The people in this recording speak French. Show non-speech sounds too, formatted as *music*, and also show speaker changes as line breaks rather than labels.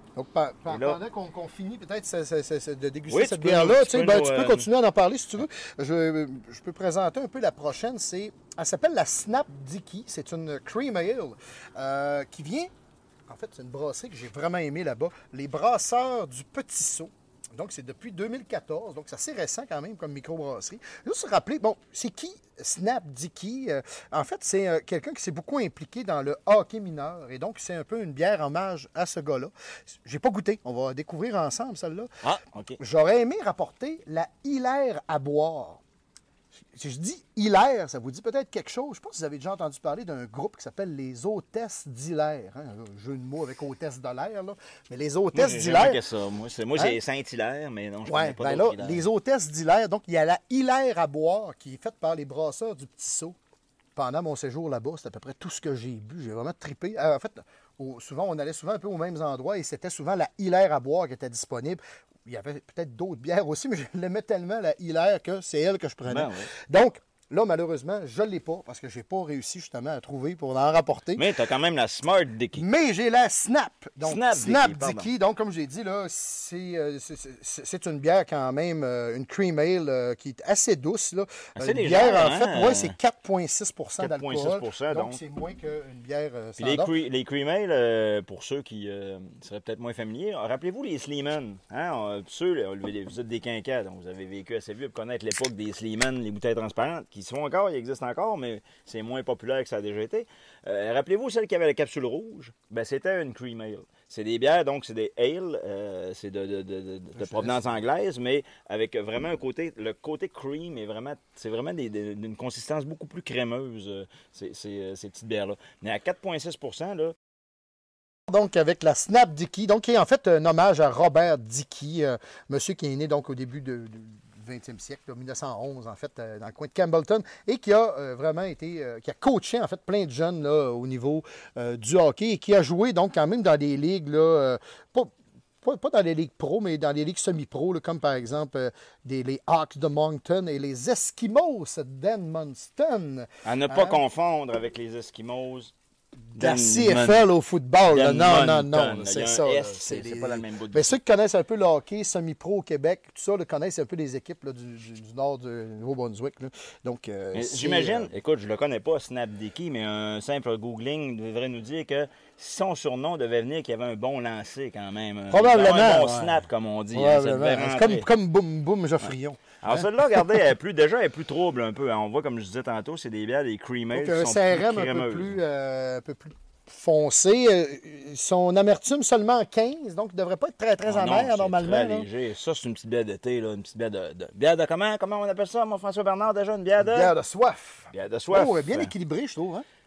Donc,
là-
pendant qu'on finit peut-être de déguster
Oui,
cette bière-là, tu,
peux
ben,
nous,
tu peux
euh,
continuer à en parler si tu veux. Je, je peux présenter un peu la prochaine. C'est, elle s'appelle la Snap Dicky. C'est une cream ale euh, qui vient. En fait, c'est une brasserie que j'ai vraiment aimée là-bas. Les brasseurs du Petit Saut. Donc, c'est depuis 2014. Donc, c'est assez récent quand même comme microbrasserie. Juste se rappeler, bon, c'est qui? Snap Dicky? Euh, en fait, c'est euh, quelqu'un qui s'est beaucoup impliqué dans le hockey mineur. Et donc, c'est un peu une bière hommage à ce gars-là. J'ai pas goûté. On va découvrir ensemble celle-là.
Ah, OK.
J'aurais aimé rapporter la Hilaire à boire. Si je dis Hilaire, ça vous dit peut-être quelque chose? Je ne sais pas si vous avez déjà entendu parler d'un groupe qui s'appelle les Hôtesses d'Hilaire. Hein? Un jeu de mots avec Hôtesse de l'air, là. Mais les Hôtesses
j'ai
d'Hilaire.
que ça. Moi, moi,
Hein?
j'ai Saint-Hilaire, mais non, je
Ouais,
connais pas
ben
d'autres
là,
Hilaire.
les hôtesses d'Hilaire, donc il y a la Hilaire à boire qui est faite par les brasseurs du Petit Saut. Pendant mon séjour là-bas, c'est à peu près tout ce que j'ai bu. J'ai vraiment trippé. Euh, en fait, au- souvent, on allait souvent un peu aux mêmes endroits et c'était souvent la Hilaire à boire qui était disponible. Il y avait peut-être d'autres bières aussi, *laughs* mais je l'aimais tellement, la Hilaire, que c'est elle que je prenais.
Ben ouais.
Donc, là, malheureusement, je ne l'ai pas parce que je n'ai pas réussi justement à trouver pour en rapporter.
Mais t'as quand même la Smart Dicky.
Mais j'ai la Snap. Donc,
Snap
Snap,
Dicky.
Donc, comme j'ai dit, là, c'est, euh, c'est- une bière quand même, euh, une cream ale euh, qui est assez douce. Là.
Assez
une
légère,
bière, en
hein?
fait, ouais, c'est 4,6 d'alcool.
4,6
Donc,
donc.
c'est moins qu'une bière
Puis les, cre- les cream ale, pour ceux qui seraient peut-être moins familiers, rappelez-vous les Sleeman. Hein? Ceux, là, vous êtes des quinquats, donc vous avez vécu assez vieux pour connaître l'époque des Sleeman, les bouteilles transparentes, qui se font encore, ils existent encore, mais c'est moins populaire que ça a déjà été. Euh, rappelez-vous celle qui avait la capsule rouge? Ben, c'était une cream ale. C'est des bières, donc c'est des ale, euh, c'est de, de, de- de- de provenance anglaise, mais avec vraiment un côté, le côté cream est vraiment, c'est vraiment des- des- d'une consistance beaucoup plus crémeuse, euh, ces, ces, ces petites bières-là. Mais à 4,6 là,
Donc, avec la Snap Dicky, donc qui est en fait un hommage à Robert Dicky, euh, monsieur qui est né donc au début de- 20e siècle, là, 1911 en fait, euh, dans le coin de Campbellton, et qui a euh, vraiment été, euh, qui a coaché en fait plein de jeunes là, au niveau du hockey et qui a joué donc quand même dans des ligues là, pas, pas, pas dans les ligues pro, mais dans les ligues semi-pro, là, comme par exemple euh, des, les Hawks de Moncton et les Eskimos d'Edmundston.
À ne pas
Hein?
confondre avec les Eskimos
de la CFL au football. là. Non, non, non, c'est ça.
c'est pas le même bout de
Mais ceux qui connaissent un peu le hockey semi-pro au Québec, tout ça, là, connaissent un peu les équipes là, du, nord du Nouveau-Brunswick. Donc, euh,
J'imagine,
euh,
écoute, je le connais pas, Snapdicky, mais un simple googling devrait nous dire que si son surnom devait venir, qu'il y avait un bon lancer quand même.
Probablement,
Un bon
ouais.
snap, comme on dit. hein,
probablement. comme Boum Boum Geoffrion.
Alors celle-là, regardez, elle est plus, *laughs* déjà, elle est plus trouble un peu. hein. On voit, comme je disais tantôt, c'est des bières, des cream ale
Donc, un
sont
CRM un peu
crémeuses.
plus, euh, un peu plus foncé. Euh, son amertume seulement 15, donc il ne devrait pas être très, très
Ah
amer normalement.
très léger. Ça, c'est une petite bière d'été, là. Une petite bière de, de- Bière de comment? Comment on appelle ça, mon François Bernard, déjà? Une bière de...
Bière de soif.
Bière de soif.
Oh, bien équilibré, je trouve. Hein?